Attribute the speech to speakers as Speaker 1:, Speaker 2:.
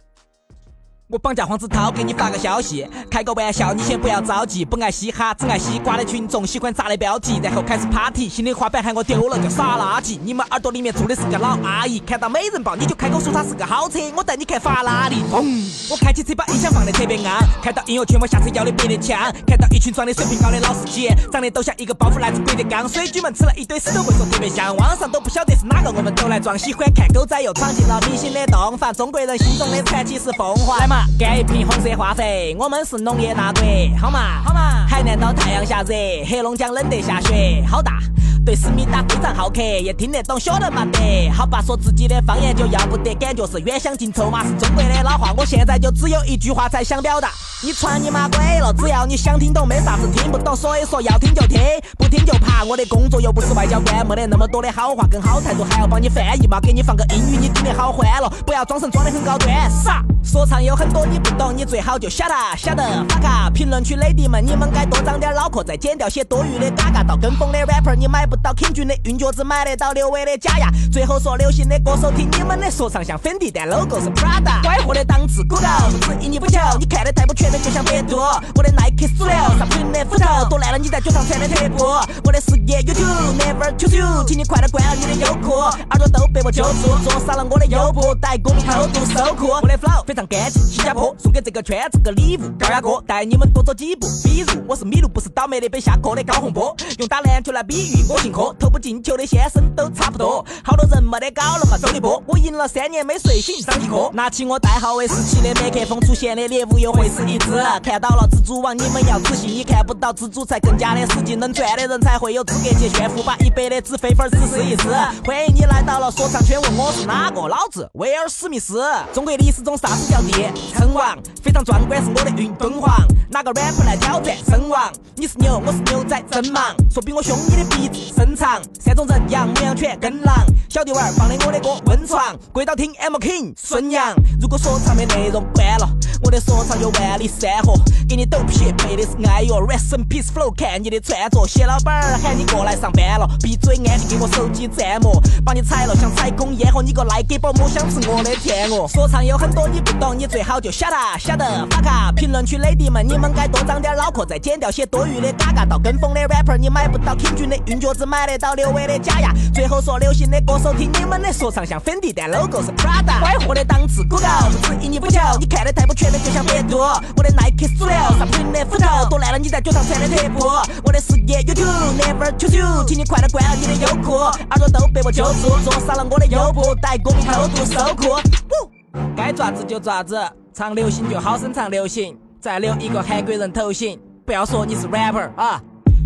Speaker 1: 我绑架黄子韬，给你发个消息，开个玩笑，你先不要着急。不爱嘻哈，只爱西瓜的群众喜欢炸的标题，然后开始 party。新的滑板喊我丢了个傻垃圾，你们耳朵里面住的是个老阿姨，看到美人豹你就开口说她是个好车，我带你看法拉利。轰！我开起车把音响放的特别安，看到音乐圈我下车摇的变得强，看到一群装的水平高的老司机，长得都像一个包袱来自鬼的刚，水军们吃了一堆屎都会说特别香，网上都不晓得是哪个我们都来装，喜欢看狗仔又闯进了明星的洞房，中国人心中的传奇是风华。来嘛，干一瓶红色化肥，我们是农业大国，好嘛好嘛。海南岛太阳下热，黑龙江冷得下雪，好大。对思密达非常好客，也听得懂，晓得嘛得。好吧，说自己的方言就要不得，感觉是远乡近臭嘛，是中国的老话。我现在就只有一句话才想表达：你传你妈鬼了！只要你想听懂，没啥子听不懂。所以说要听就听，不听就爬。我的工作又不是外交官，没得那么多的好话跟好态度，还要帮你翻译嘛，给你放个英语，你听得好欢乐。不要装神装得很高端，傻。说唱有很多你不懂，你最好就晓得晓得。发嘎，评论区 lady 们，你们该多长点脑壳，再减掉些多余的嘎嘎。到跟风的 rapper 你买不到 King 君的韵脚，只买得到刘伟的假牙。最后说流行的歌手听你们的说唱像 Fendi，但 logo 是 Prada。乖货的档次 Google，质疑你不求，你看的太不全面，就像百度。我的 Nike 是主流，上不的斧头，多烂了你在脚上穿的特步。我的事业 YouTube，never choose you，请你快点关了你的优酷，耳朵都被我揪住，坐傻了我的优步，带公民偷渡收酷。我的 flow 非常干净，新加坡送给这个圈子个礼物，高压锅带你们多走几步。比如我是米露，不是倒霉的被下课的高洪波，用打篮球来比喻我姓柯，投不进球的先生都差不多。好多人没得搞了嘛，周立波，我赢了三年没睡醒，上一课。拿起我代号为十七的麦克风，出现的猎物又会是一只。看到了蜘蛛网，你们要仔细，你看不到蜘蛛才更加的使劲，能赚的人才会有资格去炫富，把一百的纸飞粉儿只试一试。欢迎你来到了说唱圈，问我是哪个？老子威尔史密斯。中国历史中啥子叫地称王？非常壮观是我的运敦煌。哪个 rapper 来挑战身亡？你是牛，我是牛仔，真忙。说比我凶，你的鼻子伸长。三种人，羊、牧羊犬跟狼。小弟娃儿放的我的歌温床。跪倒听 M King 孙杨。如果说唱的内容关了，我的说唱有万里山河，给你抖皮配的是哎哟，rest in peace flow，看你的穿着，谢老板儿喊你过来上班了，闭嘴安静给我手机粘膜，把你踩了像踩空烟火，你个赖给宝莫想吃我的天鹅。说唱有很多你不懂，你最好就晓得晓得发卡。啊评论区 lady 们，你们该多长点脑壳，再剪掉些多余的嘎嘎。到跟风的 rapper 你买不到 King 君的韵脚，只买得到刘伟的假牙。最后说流行的歌手听你们的说唱像 Fendi，但 logo 是 Prada。乖货的档次 Google，不质疑你不求，你看的太不全面，就像百度。我的 Nike 是主流，上不的斧头，多烂了你在脚上穿的贴布。我的事业 YouTube，Never choose you，请你快点关了你的优酷，耳朵都被我揪住，坐上了我的优步，带歌迷偷渡收酷。Woo 该爪子就爪子，唱流行就好生唱流行，再留一个韩国人头型，不要说你是 rapper 啊！